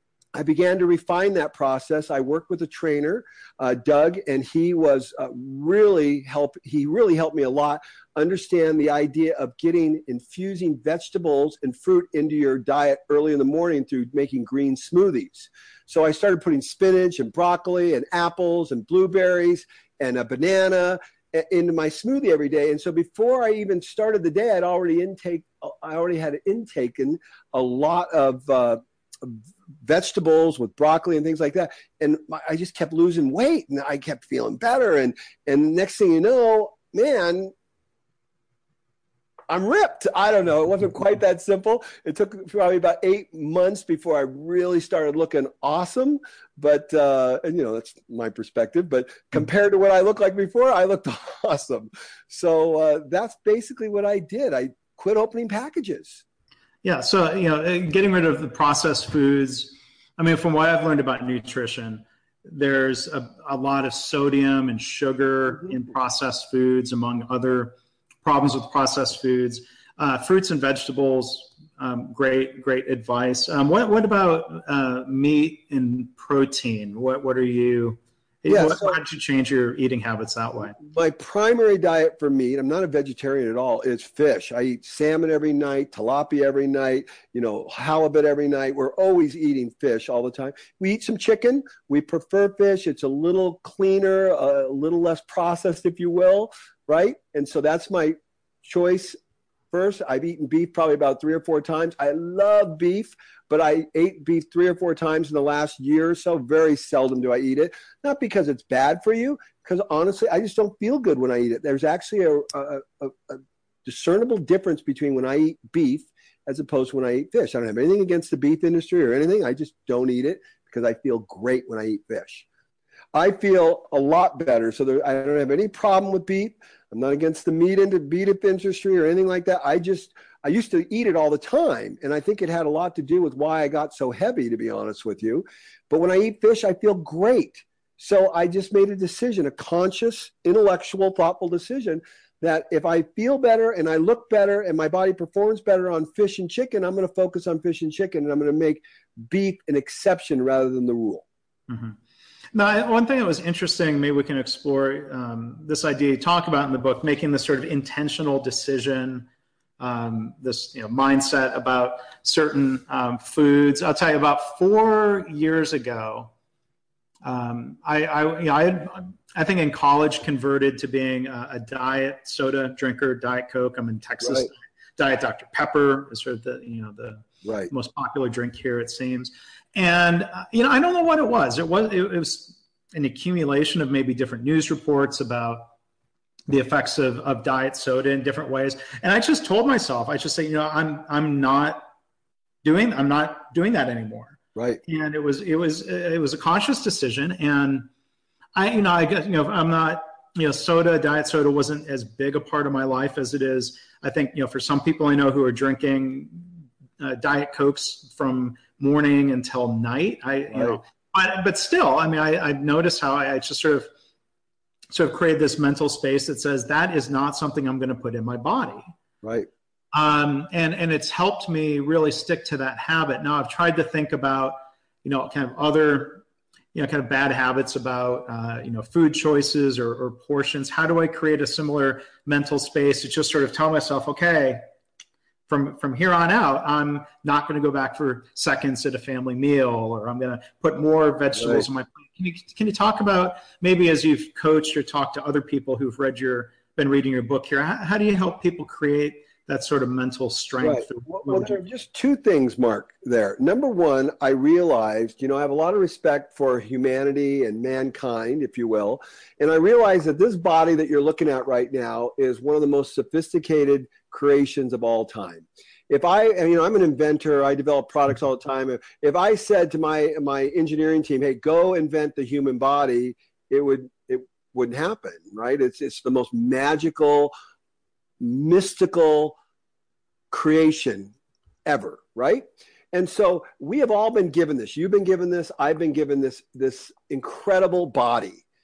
I began to refine that process. I worked with a trainer, uh, Doug, and he was uh, really help. He really helped me a lot understand the idea of getting infusing vegetables and fruit into your diet early in the morning through making green smoothies. So I started putting spinach and broccoli and apples and blueberries and a banana into my smoothie every day. And so before I even started the day, I'd already intake. I already had intaken a lot of. Uh, vegetables with broccoli and things like that and i just kept losing weight and i kept feeling better and and next thing you know man I'm ripped. I don't know. It wasn't quite that simple. It took probably about eight months before I really started looking awesome. But, uh, and you know, that's my perspective. But compared to what I looked like before, I looked awesome. So uh, that's basically what I did. I quit opening packages. Yeah. So, you know, getting rid of the processed foods. I mean, from what I've learned about nutrition, there's a, a lot of sodium and sugar in processed foods, among other problems with processed foods. Uh, fruits and vegetables, um, great, great advice. Um, what, what about uh, meat and protein? What, what are you? Yeah, what, so why did you change your eating habits that way? My primary diet for meat, I'm not a vegetarian at all, is fish. I eat salmon every night, tilapia every night, you know, halibut every night. We're always eating fish all the time. We eat some chicken. We prefer fish. It's a little cleaner, a little less processed, if you will right? And so that's my choice first. I've eaten beef probably about three or four times. I love beef, but I ate beef three or four times in the last year or so. Very seldom do I eat it. Not because it's bad for you, because honestly, I just don't feel good when I eat it. There's actually a, a, a, discernible difference between when I eat beef as opposed to when I eat fish. I don't have anything against the beef industry or anything. I just don't eat it because I feel great when I eat fish. I feel a lot better. So there, I don't have any problem with beef. I'm not against the meat into beef industry or anything like that. I just I used to eat it all the time, and I think it had a lot to do with why I got so heavy, to be honest with you. But when I eat fish, I feel great. So I just made a decision, a conscious, intellectual, thoughtful decision that if I feel better and I look better and my body performs better on fish and chicken, I'm going to focus on fish and chicken, and I'm going to make beef an exception rather than the rule. Mm-hmm. Now, one thing that was interesting, maybe we can explore um, this idea you talk about in the book, making this sort of intentional decision, um, this you know, mindset about certain um, foods. I'll tell you, about four years ago, um, I, I, you know, I, had, I think in college converted to being a, a, diet soda drinker, Diet Coke. I'm in Texas. Right. Diet Dr. Pepper is sort of the you know the right. most popular drink here, it seems. And uh, you know, I don't know what it was. It was it, it was an accumulation of maybe different news reports about the effects of, of diet soda in different ways. And I just told myself, I just say, you know, I'm I'm not doing I'm not doing that anymore. Right. And it was it was it was a conscious decision. And I you know I guess you know I'm not you know soda diet soda wasn't as big a part of my life as it is. I think you know for some people I know who are drinking uh, diet cokes from morning until night. I, right. you know, but, but still, I mean, I, I noticed how I, I just sort of, sort of created this mental space that says that is not something I'm going to put in my body. Right. Um, and, and it's helped me really stick to that habit. Now I've tried to think about you know, kind of other, you know, kind of bad habits about, uh, you know, food choices or, or portions? How do I create a similar mental space to just sort of tell myself, okay, from from here on out, I'm not going to go back for seconds at a family meal, or I'm going to put more vegetables right. in my plate. Can you, can you talk about maybe as you've coached or talked to other people who've read your been reading your book here, how, how do you help people create that sort of mental strength? Right. Well, well, there are just two things, Mark. There. Number one, I realized, you know, I have a lot of respect for humanity and mankind, if you will, and I realized that this body that you're looking at right now is one of the most sophisticated creations of all time. If I, you know, I'm an inventor. I develop products all the time. If, if I said to my my engineering team, "Hey, go invent the human body," it would it wouldn't happen, right? It's it's the most magical, mystical creation ever, right? And so we have all been given this. You've been given this. I've been given this this incredible body.